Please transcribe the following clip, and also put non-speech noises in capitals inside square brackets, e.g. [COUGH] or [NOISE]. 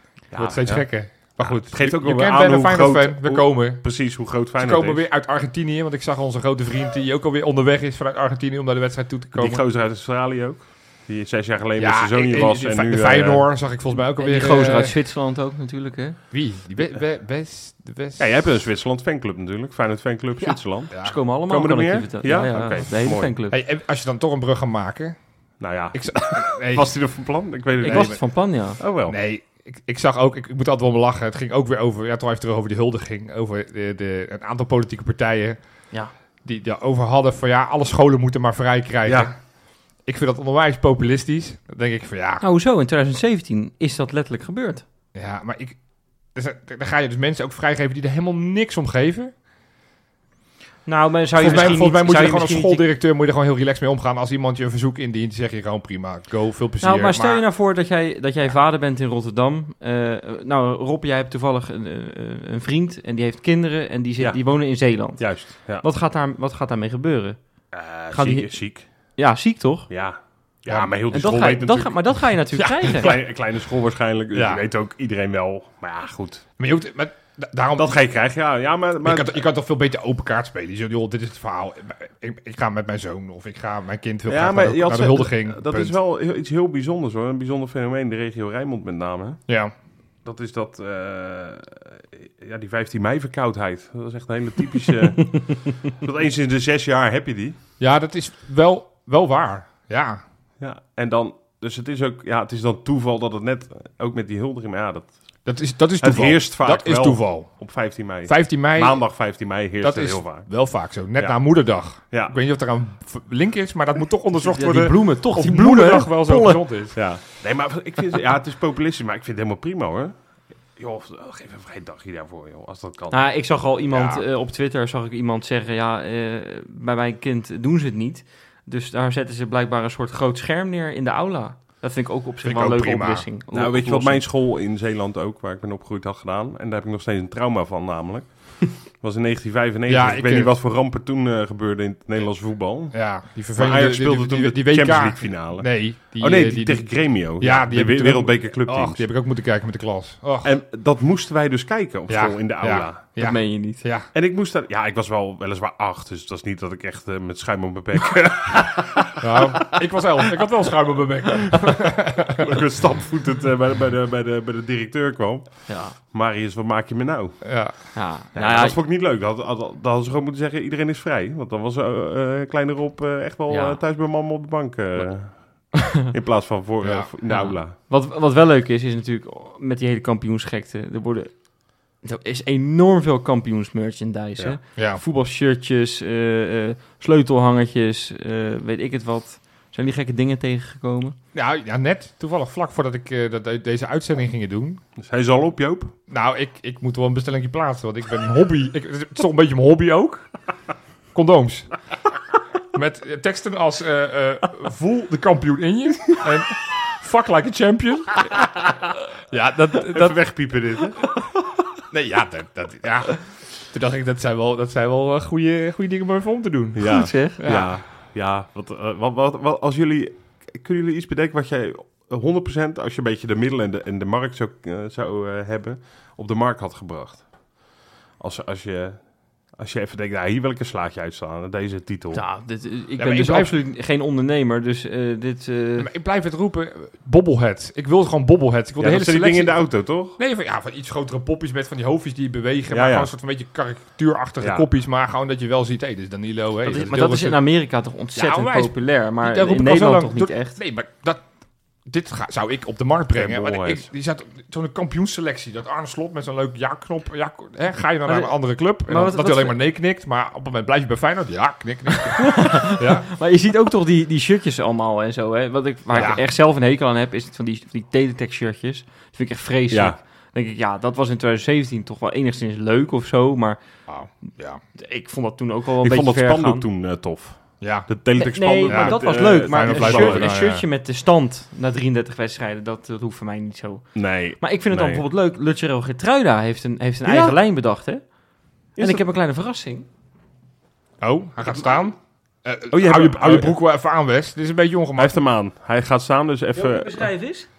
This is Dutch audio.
Ja, wordt steeds ja. gekker. Maar goed, het geeft ook je, wel je kent aan ben een hoe Feyenoord groot- fan, we hoe- komen. Precies hoe groot Ze Feyenoord komen is. weer uit Argentinië, want ik zag onze grote vriend die ook alweer onderweg is vanuit Argentinië om naar de wedstrijd toe te komen. Die gozer uit Australië ook. Die zes jaar geleden ja, met zijn ik- zoonje ik- was. de, en Fe- nu, de eh, Feyenoord zag ik volgens mij ook En alweer. die gozer eh, uit Zwitserland ook natuurlijk, hè? Wie? Die be, be- best, de best. eh, ja, jij hebt een Zwitserland fanclub natuurlijk. Feyenoord fanclub Ja. Zwitserland. Ja. Ze komen allemaal, Komen er kan ik je meer? vertellen. Ja? Ja, ja, Oké, de hele mooi. fanclub. Hey, en als je dan toch een brug gaat maken. Nou ja, Ik, nee, was hij er van plan? Ik weet het ik niet. was het van plan, ja. Oh wel. Nee, ik, ik zag ook, ik, ik moet altijd wel belachen. Het ging ook weer over, ja, toch even terug over die huldiging. Over de, de, een aantal politieke partijen Ja. die daarover hadden van ja, alle scholen moeten maar vrij krijgen. Ja. Ik vind dat onwijs populistisch. Dan denk ik van ja, Nou, hoezo? In 2017 is dat letterlijk gebeurd. ja maar ik, dus, dan ga je dus mensen ook vrijgeven die er helemaal niks om geven. Nou, maar zou je Volgens mij, volgens mij moet je, misschien er niet- zou je gewoon als misschien schooldirecteur moet je er gewoon heel relaxed mee omgaan. Als iemand je een verzoek indient, zeg je gewoon prima, go, veel niet- plezier. Nou, maar stel je nou voor dat jij, dat jij vader bent in Rotterdam. Eh, nou, Rob, jij hebt toevallig een, eh, een vriend en die heeft kinderen en die, zit, Ja. die wonen in Zeeland. Juist. Ja. Wat, gaat daar, wat gaat daarmee gebeuren? Eh, Gaan ziek, die- is ziek. Ja, ziek toch? Ja. Ja, Ja, maar heel die En dat school ga je, weet dat natuurlijk... ga, maar dat ga je [LAUGHS] natuurlijk Een [LAUGHS] krijgen. kleine, een kleine school waarschijnlijk. Dus Ja. je weet ook iedereen wel. Maar ja, goed. maar je hoeft, maar, da- daarom, Dat ga je krijgen, ja. ja maar, maar je, kan, je kan toch veel beter open kaart spelen. Je zegt, joh, dit is het verhaal. Ik, ik ga met mijn zoon of ik ga mijn kind heel ja, graag maar naar de, je had naar de ze- huldiging. Dat Punt. is wel heel- iets heel bijzonders hoor. Een bijzonder fenomeen in de regio Rijnmond met name. hè. Ja, Dat is dat... eh, ja, die 15 mei verkoudheid. Dat is echt een hele [LAUGHS] typische... dat eens in de zes jaar heb je die. ja dat is wel, wel waar. Ja. Ja. En dan... Dus het is ook... Ja, het is dan toeval dat het net... Ook met die huldiging... Maar ja, dat, Dat is, dat is het toeval. heerst vaak dat is wel toeval. op 15 mei. 15 mei, Maandag 15 mei heerst dat het is heel vaak. wel vaak zo. Net Ja. na moederdag. Ja. Ik weet niet of er aan v- link is, maar dat moet toch onderzocht Ja, worden. die bloemen, toch? of Die bloemen. moederdag wel zo pollen. gezond is. Ja. Nee, maar ik vind, ja, het is populistisch, maar ik vind het helemaal prima hoor. Joh, geef even geen dagje daarvoor, joh, als dat kan. Nou, ik zag al iemand Ja. eh, op Twitter zag ik iemand zeggen: ja, eh, bij mijn kind doen ze het niet. Dus daar zetten ze blijkbaar een soort groot scherm neer in de aula. Dat vind ik ook op zich Vind ik wel een ook leuke prima. oplossing. Nou, weet je wat mijn school in Zeeland ook, waar ik ben opgegroeid, had gedaan? En daar heb ik nog steeds een trauma van, [LAUGHS] namelijk. was in 1995. Ja, ik, ik, weet eh, niet wat voor rampen toen eh, gebeurde in het Nederlands voetbal. Ja, die vervelende... Maar Ajax die- speelde die- toen de die- die WK. Champions League finale. Nee. Die, oh nee, eh, die, tegen Gremio. Ja, die de heb ik we- toen Wereldbeker Och, clubteams. die heb ik ook moeten kijken met de klas. Och. En dat moesten wij dus kijken op Ja, school in de aula. Ja. Dat meen je niet. Ja. En ik moest daar... Ja, ik was wel weliswaar acht, dus het was niet dat ik echt eh, met schuim op mijn bek... [LAUGHS] Nou, ik was elf. Ik had wel schuim op mijn bek. dat ik stampvoetend eh, bij, de- bij, de, bij, de, bij de directeur kwam. Ja. Marius, wat maak je me nou? Ja. Ja. Ja, Nou ja, dat vond ik niet leuk. Dat, dat, dat hadden ze gewoon moeten zeggen, iedereen is vrij. Want dan was eh, eh, Kleine Rob eh, echt wel Ja. eh, thuis bij mama op de bank. eh, [LAUGHS] in plaats van voor, eh, Ja. voor- in de Ja. aula. Wat, wat wel leuk is, is natuurlijk met die hele kampioensgekte. Er, worden, er is enorm veel kampioensmerchandise. hè? Ja. Ja. Voetbalshirtjes, eh, eh, sleutelhangertjes, eh, weet ik het wat. Zijn die gekke dingen tegengekomen? Ja, ja, net toevallig vlak voordat ik eh, dat, de- deze uitzending ging doen. Dus hij is al op, Joop. Nou, ik, ik moet wel een bestellingje plaatsen, want ik ben een hobby. Ik, het is toch een beetje mijn hobby ook. Condooms. Met eh, teksten als eh, eh, voel de kampioen in je en fuck like a champion. Ja, dat, dat, Even wegpiepen dit, hè? nee, ja, dat, dat, ja. Toen dacht ik, dat zijn wel, dat zijn wel eh, goede, goede dingen om even om te doen. Ja, Goed zeg. ja. ja. wat, eh, wat, wat, wat- als jullie... Kunnen jullie iets bedenken wat jij 100% als je een beetje de middelen en de, en de markt zou, eh, zou eh, hebben, op de markt had gebracht? Als, als, je, als je even denkt, nou, hier wil ik een slaatje uitslaan, deze titel. Nou, dit, eh, ik maar ben ik dus blijf- absoluut geen ondernemer, dus eh, dit... eh, Ja, maar ik blijf het roepen, eh, bobblehead. Ik wil gewoon bobblehead. Ik wil Ja, de dat hele zijn die selectie. dingen in de auto, toch? Nee, van, ja, van iets grotere poppies met van die hoofdjes die bewegen. Ja, maar ja. gewoon een soort van beetje karikatuurachtige Ja. kopjes. Maar gewoon dat je wel ziet, hé, dit is Danilo. Hé, dat is, maar Deel dat is in Rousseau. Amerika toch ontzettend onwijs. populair, maar Daar roep in ik al zo Nederland toch lang. niet Doe- echt? Nee, maar dat, dit ga, zou ik op de markt brengen. Ja, Want boys. ik, die zat zo'n kampioensselectie. Dat Arne Slot met zo'n leuk ja-knop. Ja, hè, ga je Maar dan naar een de- andere club? En maar dan, wat- dat wat- hij alleen maar nee knikt. Maar op het moment blijf je bij Feyenoord. Ja, knik, [LAUGHS] knik. ja. Maar je ziet ook toch die, die shirtjes allemaal en zo. Hè? Wat ik, waar Ja. ik echt zelf een hekel aan heb, is het van die, van die Teletech shirtjes. Dat vind ik echt vreselijk. Ja. Dan denk ik, ja, dat was in 2017 toch wel enigszins leuk of zo. Maar Wauw, Oh, ja. ik vond dat toen ook al ik een beetje vond dat ver spandoek gaan. toen eh, tof. Ja. De Teletext Nee, spandoek. maar ja, met, dat was eh, leuk. Maar Feyenoord een, Feyenoord blijft shirt- wel logo. een winnen, ja. shirtje met de stand na 33 wedstrijden, dat, dat hoeft voor mij niet zo. Nee. Maar ik vind het Nee. dan bijvoorbeeld leuk. Lucero Getruida heeft een, heeft een Ja. eigen lijn bedacht, hè? en dat- ik heb een kleine verrassing. Oh, hij gaat staan. Eh, Oh, je hou, hebt- je, hou je oh, broek wel even aan, West. Dit is een beetje Hij ongemakkelijk. heeft hem aan. Hij gaat staan, dus even... beschrijven is?